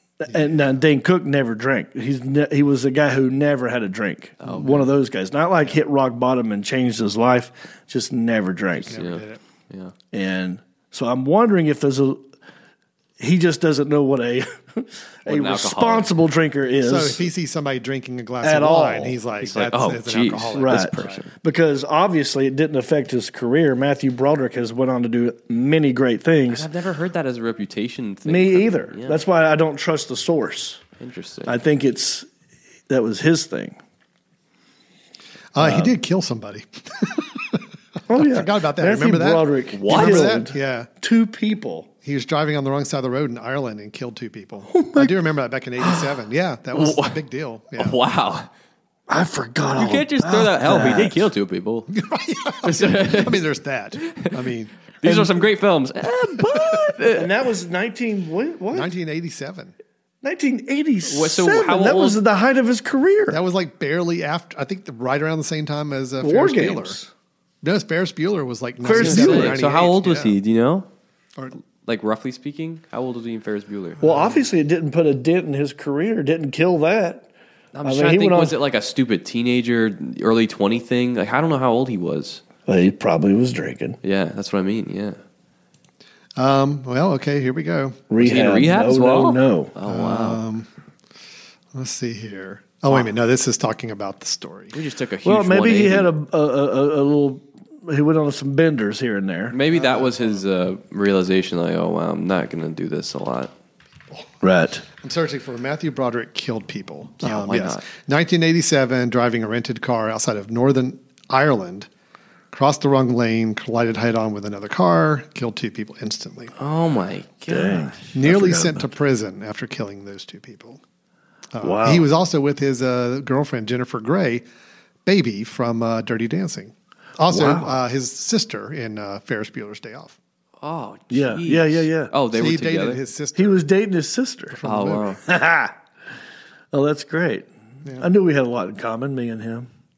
and now Dane Cook never drank. He's ne- he was a guy who never had a drink. One of those guys, not like hit rock bottom and changed his life, just never drank. yeah, yeah. And so I'm wondering if there's a He just doesn't know what a a an alcoholic. responsible drinker is. So if he sees somebody drinking a glass At of wine, all. he's like, He's like, that's, oh, that's an geez, alcoholic. right. this person. Because obviously it didn't affect his career. Matthew Broderick has went on to do many great things. I've never heard that as a reputation thing. Me from- either. Yeah, That's why I don't trust the source. interesting. I think it's that was his thing. Uh, he did kill somebody. Oh yeah, forgot about that. Matthew Remember that? Broderick What? Remember that? killed Yeah. two people. He was driving on the wrong side of the road in Ireland and killed two people. Oh I do remember that back in 87. yeah, that was a big deal. Yeah. wow. I forgot. You all can't just throw about that. Hell, we that. did kill two people. I mean, there's that. I mean, These are some great films. Eh, but And that was nineteen. What? what? 1987. Nineteen eighty-seven. What, so how that old- was the height of his career. That was like barely after, I think, the, right around the same time as uh, War Ferris Bueller. games. No, it's Ferris Bueller was like Ferris 97, Bueller. 98, so how old was yeah. he? Do you know? Or- Like roughly speaking, how old was he in Ferris Bueller? Well, obviously, it didn't put a dent in his career. Didn't kill that. I'm I mean, just trying he to think. went Was on- it like a stupid teenager, early twenty thing? Like I don't know how old he was. Well, he probably was drinking. Yeah, that's what I mean. Yeah. um, well, okay, here we go. Rehab. in rehab no, as well? No, no. Oh wow. Let's see here. Oh, wait a minute. No, this is talking about the story. we just took a huge. well, maybe he 180. had a a, a a- a little. He went on some benders here and there. Maybe that was his uh, realization. Like, oh wow, I'm not going to do this a lot. Right. I'm searching for Matthew Broderick killed people. Um, Yeah, why not? 1987, driving a rented car outside of Northern Ireland, crossed the wrong lane, collided head on with another car, killed two people instantly. Oh my god. Nearly sent to prison after killing those two people. Uh, wow. He was also with his uh, girlfriend, Jennifer Gray, baby from uh, Dirty Dancing. Also, uh, his sister in uh, Ferris Bueller's Day Off. Oh Yeah, jeez. yeah, yeah, yeah. Oh, they So were he together. dated his sister. He was dating his sister. oh wow. Oh, that's great. I knew we had a lot in common, me and him.